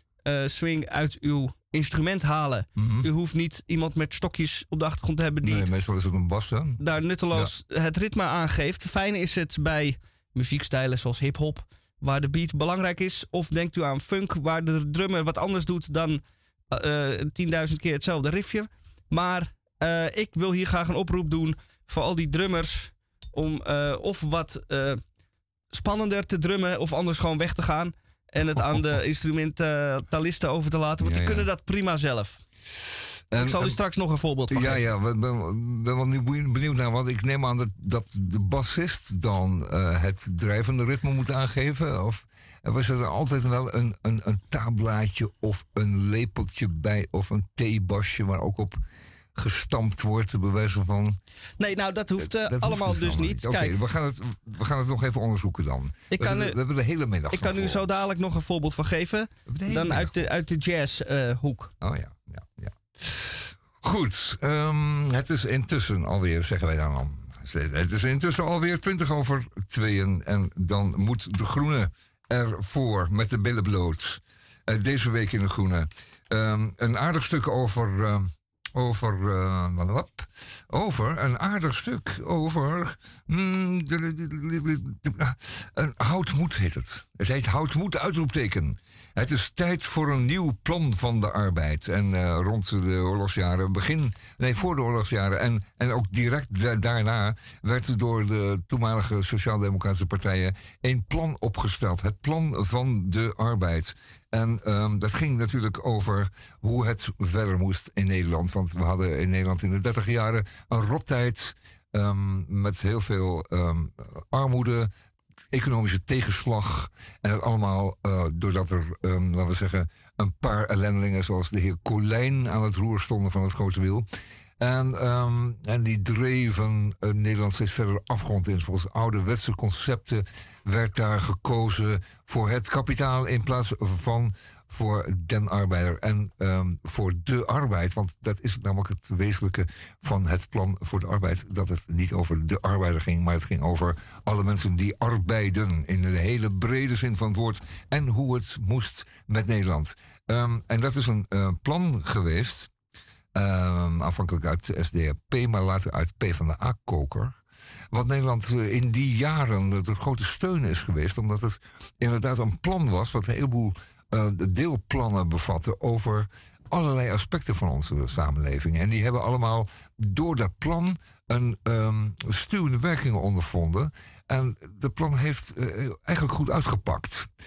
swing uit uw instrument halen. U hoeft niet iemand met stokjes op de achtergrond te hebben... die Nee, meestal is het een bas dan. daar nutteloos het ritme aangeeft. Fijn is het bij muziekstijlen zoals hip-hop, waar de beat belangrijk is. Of denkt u aan funk, waar de drummer wat anders doet dan eh, eh, 10.000 keer hetzelfde riffje. Maar eh, ik wil hier graag een oproep doen voor al die drummers om of wat spannender te drummen of anders gewoon weg te gaan. En het aan de instrumentalisten over te laten, want Ja, die kunnen dat prima zelf. En- ik zal u straks nog een voorbeeld van Ja, geven. ja, ik ben, ben wel nieuw- benieuwd naar, want ik neem aan dat, dat de bassist dan eh, het drijvende ritme moet aangeven. Of was er altijd wel een, een, een tablaatje of een lepeltje bij, of een theebasje waar ook op gestampt wordt, bij wijze van. Nee, nou dat hoeft eh, Dat hoeft allemaal dus niet. Oké, Kijk, we, gaan het, we gaan het nog even onderzoeken dan. Ik we, kan hebben, we hebben de hele middag. Ik kan u zo dadelijk nog een voorbeeld van geven. Dan uit de, uit de jazzhoek. Oh ja, ja, ja. Goed, ehm, het is intussen alweer, zeggen wij dan al. Het is intussen alweer 20 over tweeën. En dan moet de groene ervoor met de billen bloot. Eh, deze week in de groene. Ehm, een aardig stuk over. ehm, over. wat? over. Een aardig stuk over. mm, de- houtmoed heet het. Het heet houtmoed uitroepteken. Het is tijd voor een nieuw plan van de arbeid. En eh, rond de oorlogsjaren, begin, nee, voor de oorlogsjaren en, en ook direct da- daarna werd door de toenmalige sociaal-democratische partijen een plan opgesteld. Het plan van de arbeid. En ehm, dat ging natuurlijk over hoe het verder moest in Nederland. Want we hadden in Nederland in de 30 jaren een rottijd. ehm, met heel veel ehm, armoede, economische tegenslag. En dat allemaal eh, doordat er, ehm, laten we zeggen, een paar ellendelingen zoals de heer Colijn aan het roer stonden van het grote wiel. En, ehm, en die dreven eh, Nederland steeds verder afgrond in. Volgens ouderwetse concepten werd daar gekozen voor het kapitaal in plaats van voor den arbeider en ehm, voor de arbeid. Want dat is namelijk het wezenlijke van het plan voor de arbeid. Dat het niet over de arbeider ging, maar het ging over alle mensen die arbeiden. In de hele brede zin van het woord. En hoe het moest met Nederland. Ehm, en dat is een eh, plan geweest. ehm, aanvankelijk uit de SDAP, maar later uit PvdA-koker. Wat Nederland eh, in die jaren de grote steun is geweest. Omdat het inderdaad een plan was wat een heleboel eh, deelplannen bevatte over allerlei aspecten van onze samenleving. En die hebben allemaal door dat plan een ehm stuwende werking ondervonden. En dat plan heeft eh, eigenlijk goed uitgepakt.